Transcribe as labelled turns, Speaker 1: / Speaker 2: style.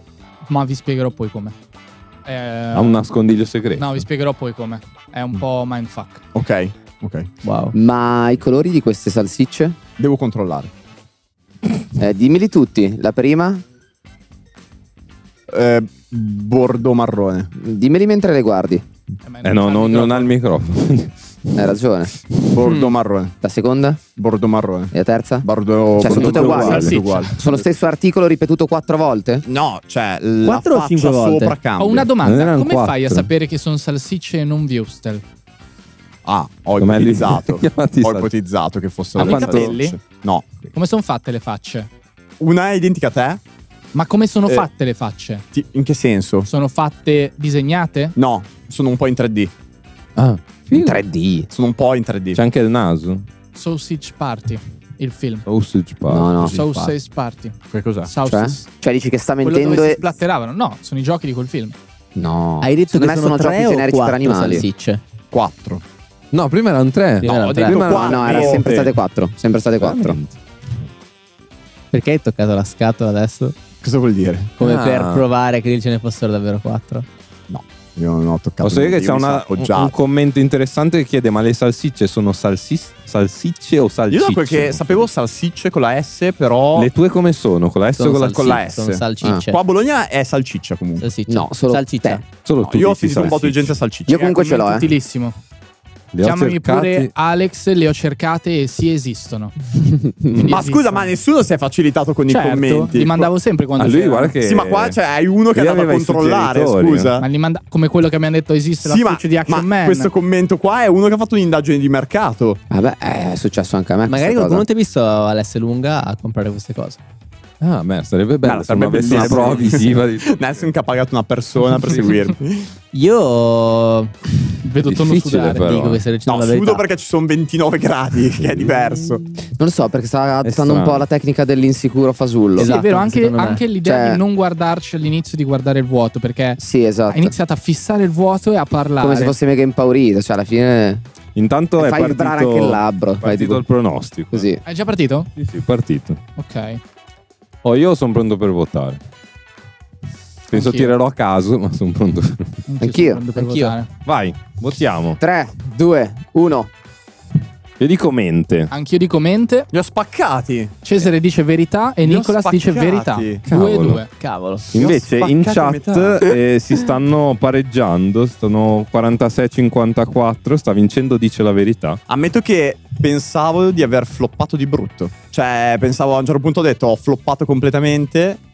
Speaker 1: ma vi spiegherò poi come. Eh,
Speaker 2: Ha un nascondiglio segreto.
Speaker 1: No, vi spiegherò poi come. È un po' mindfuck.
Speaker 3: Ok, ok.
Speaker 4: Wow.
Speaker 5: Ma i colori di queste salsicce?
Speaker 3: Devo controllare.
Speaker 5: Eh, dimmeli tutti. La prima?
Speaker 3: Eh, bordo marrone.
Speaker 5: Dimmeli mentre le guardi.
Speaker 2: Eh no, no, non ha il microfono.
Speaker 5: Hai ragione.
Speaker 3: Bordo marrone.
Speaker 5: La seconda?
Speaker 3: Bordo marrone.
Speaker 5: E la terza?
Speaker 3: Bordo,
Speaker 5: Cioè, sono tutte uguali.
Speaker 1: Salsiccia.
Speaker 3: uguali.
Speaker 5: Sono lo stesso articolo ripetuto quattro volte?
Speaker 3: No, cioè la
Speaker 4: Quattro o cinque volte?
Speaker 3: sopra cambia.
Speaker 1: Ho una
Speaker 2: Non
Speaker 1: domanda. Come fai a sapere che sono salsicce e non Wustel?
Speaker 3: Ah, ho
Speaker 2: Come li-
Speaker 3: ipotizzato. ho ipotizzato che fossero
Speaker 1: Hanno i
Speaker 3: le
Speaker 1: capelli?
Speaker 3: No.
Speaker 1: Come sono fatte le facce?
Speaker 3: Una è identica a te?
Speaker 1: Ma come sono
Speaker 3: Eh.
Speaker 1: fatte le facce?
Speaker 3: Ti- in che senso?
Speaker 1: Sono fatte disegnate?
Speaker 3: No, sono un po' in 3D.
Speaker 2: Ah,
Speaker 5: In 3D.
Speaker 3: Sono un po' in 3D.
Speaker 2: c'è anche il naso.
Speaker 1: Sausage Party, il film.
Speaker 2: Sausage Party.
Speaker 5: No, no.
Speaker 1: Sausage Party.
Speaker 3: Che cos'è?
Speaker 5: Cioè?
Speaker 1: Sausage.
Speaker 5: Cioè dici che sta
Speaker 1: Quello
Speaker 5: mentendo
Speaker 1: dove si
Speaker 5: e...
Speaker 1: splatteravano? No, sono i giochi di quel film.
Speaker 5: No.
Speaker 4: Hai detto
Speaker 5: Secondo
Speaker 4: che
Speaker 5: me
Speaker 4: sono,
Speaker 5: sono
Speaker 4: tre
Speaker 5: giochi
Speaker 4: o
Speaker 5: generici per
Speaker 4: quattro
Speaker 5: animali.
Speaker 4: salsicce?
Speaker 3: 4.
Speaker 2: No, prima erano tre.
Speaker 4: Prima
Speaker 3: No,
Speaker 4: erano
Speaker 3: ho
Speaker 4: tre.
Speaker 3: detto
Speaker 2: Prima-
Speaker 3: quattro.
Speaker 5: No, era sempre state 4. Sempre state 4.
Speaker 2: Veramente.
Speaker 4: Perché hai toccato la scatola adesso?
Speaker 3: Cosa vuol dire?
Speaker 4: Come
Speaker 2: Ah.
Speaker 4: per provare che ce ne fossero davvero quattro?
Speaker 3: Io non ho toccato.
Speaker 2: Posso dire che
Speaker 3: niente,
Speaker 2: c'è
Speaker 3: io mi
Speaker 2: una-
Speaker 3: sono
Speaker 2: un,
Speaker 3: appoggiato.
Speaker 2: un commento interessante che chiede: ma le salsicce sono salsis- salsicce o salsicce?
Speaker 3: Io da quel che sapevo salsicce con la S, però
Speaker 2: Le tue come sono? Con la S
Speaker 4: Sono
Speaker 2: o con la
Speaker 3: con la
Speaker 4: salsicce,
Speaker 3: S.
Speaker 4: Sono salsicce.
Speaker 3: qua a Bologna è salsiccia comunque.
Speaker 4: Salsicce.
Speaker 5: No, solo
Speaker 4: salsiccia.
Speaker 5: te.
Speaker 2: Solo
Speaker 3: No,
Speaker 2: tu
Speaker 3: io ho
Speaker 2: dici
Speaker 3: sentito un botto di
Speaker 2: salsicce.
Speaker 3: gente salsiccia.
Speaker 5: Io comunque ce l'ho, eh.
Speaker 1: Utilissimo.
Speaker 2: Le ho
Speaker 1: Chiamami
Speaker 2: cercate-
Speaker 1: pure Alex, le ho cercate e sì esistono.
Speaker 3: Ma
Speaker 1: esistono.
Speaker 3: scusa, ma nessuno si è facilitato con
Speaker 1: certo,
Speaker 3: i commenti.
Speaker 1: li mandavo sempre quando
Speaker 2: Ah, lui guarda che.
Speaker 3: Sì, ma qua c'è hai uno che andava a controllare, scusa.
Speaker 1: Ma li manda- come quello che mi hanno detto esiste
Speaker 3: Sì,
Speaker 1: la succe di Action
Speaker 3: ma
Speaker 1: Man.
Speaker 3: questo commento qua è uno che ha fatto un'indagine di mercato.
Speaker 5: Vabbè, è successo anche a me.
Speaker 4: Magari qualcuno ti ha visto all'S lunga a comprare queste cose.
Speaker 2: Ah, beh, sarebbe bello se
Speaker 3: sarebbe
Speaker 2: non avessi una
Speaker 3: bellissimo.
Speaker 2: prova visiva di
Speaker 3: Nelson che ha pagato una persona per seguirmi.
Speaker 4: Io
Speaker 1: Vedo tonno sudare.
Speaker 2: però.
Speaker 4: dico che stai dicendo
Speaker 3: No,
Speaker 4: la
Speaker 3: sudo perché ci sono 29 gradi, che è diverso.
Speaker 5: Non lo so, perché sta adottando un po' la tecnica dell'insicuro fasullo.
Speaker 1: Sì,
Speaker 4: Esatto,
Speaker 1: è vero, anche,
Speaker 4: secondo me.
Speaker 1: anche l'idea
Speaker 5: Cioè-
Speaker 1: di non guardarci all'inizio di guardare il vuoto, perché
Speaker 5: Sì, esatto.
Speaker 1: ha iniziato a fissare il vuoto e a parlare.
Speaker 5: Come se fosse mega impaurito. Cioè, alla fine.
Speaker 2: Intanto è
Speaker 5: fai
Speaker 2: partito,
Speaker 5: vibrare anche il labbro.
Speaker 2: è
Speaker 5: Fai
Speaker 2: partito
Speaker 5: tipo
Speaker 2: il pronostico.
Speaker 5: così.
Speaker 1: È già partito?
Speaker 2: Sì, sì, è partito.
Speaker 1: Ok.
Speaker 2: Oh, io sono pronto per votare. Penso
Speaker 1: Anch'io.
Speaker 2: tirerò a caso, ma sono pronto. per-
Speaker 5: Anch'io,
Speaker 1: sono pronto per
Speaker 4: anch'io.
Speaker 1: votare.
Speaker 2: Vai, votiamo.
Speaker 5: 3, 2, 1.
Speaker 2: Io dico mente.
Speaker 1: Anch'io dico mente.
Speaker 3: Li ho spaccati.
Speaker 1: Cesare dice verità e
Speaker 3: Li ho
Speaker 1: Nicolas dice verità.
Speaker 3: spaccati.
Speaker 1: 2
Speaker 2: Cavolo.
Speaker 1: 2.
Speaker 4: Cavolo.
Speaker 2: Invece in
Speaker 3: spaccati
Speaker 2: chat
Speaker 3: metà.
Speaker 2: eh, si stanno pareggiando, stanno 46-54, sta vincendo dice la verità.
Speaker 3: Ammetto che pensavo di aver floppato di brutto. Cioè, pensavo a un certo punto ho detto ho floppato completamente.